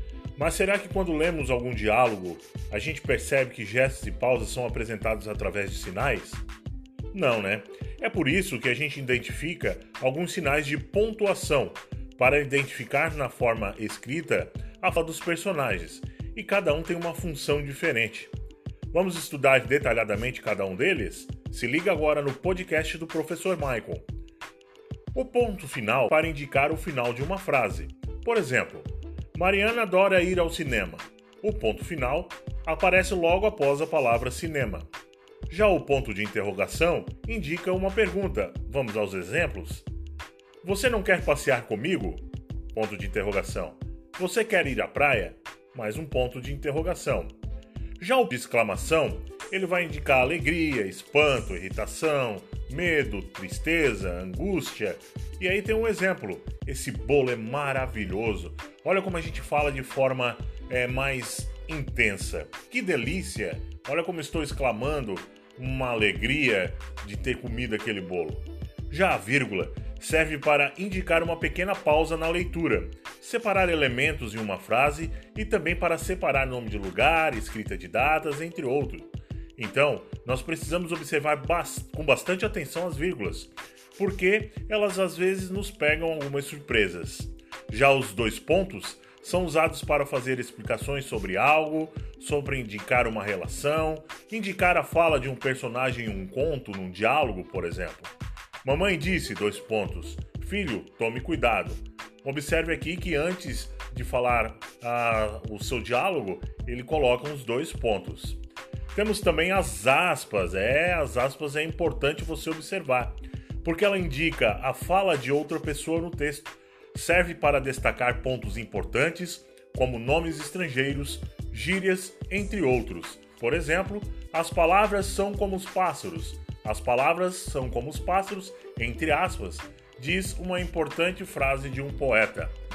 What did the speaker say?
Mas será que quando lemos algum diálogo, a gente percebe que gestos e pausas são apresentados através de sinais? Não, né? É por isso que a gente identifica alguns sinais de pontuação para identificar na forma escrita a fala dos personagens, e cada um tem uma função diferente. Vamos estudar detalhadamente cada um deles? Se liga agora no podcast do professor Michael. O ponto final para indicar o final de uma frase. Por exemplo, Mariana adora ir ao cinema. O ponto final aparece logo após a palavra cinema. Já o ponto de interrogação indica uma pergunta. Vamos aos exemplos? Você não quer passear comigo? Ponto de interrogação. Você quer ir à praia? Mais um ponto de interrogação. Já o de exclamação, ele vai indicar alegria, espanto, irritação, medo, tristeza, angústia. E aí tem um exemplo. Esse bolo é maravilhoso. Olha como a gente fala de forma é, mais intensa. Que delícia! Olha como estou exclamando uma alegria de ter comido aquele bolo. Já a vírgula serve para indicar uma pequena pausa na leitura, separar elementos em uma frase e também para separar nome de lugar, escrita de datas, entre outros. Então, nós precisamos observar com bastante atenção as vírgulas, porque elas às vezes nos pegam algumas surpresas. Já os dois pontos são usados para fazer explicações sobre algo, sobre indicar uma relação, indicar a fala de um personagem em um conto, num diálogo, por exemplo. Mamãe disse: dois pontos. Filho, tome cuidado. Observe aqui que antes de falar ah, o seu diálogo, ele coloca uns dois pontos. Temos também as aspas. É, as aspas é importante você observar, porque ela indica a fala de outra pessoa no texto. Serve para destacar pontos importantes, como nomes estrangeiros, gírias, entre outros. Por exemplo, as palavras são como os pássaros, as palavras são como os pássaros, entre aspas, diz uma importante frase de um poeta.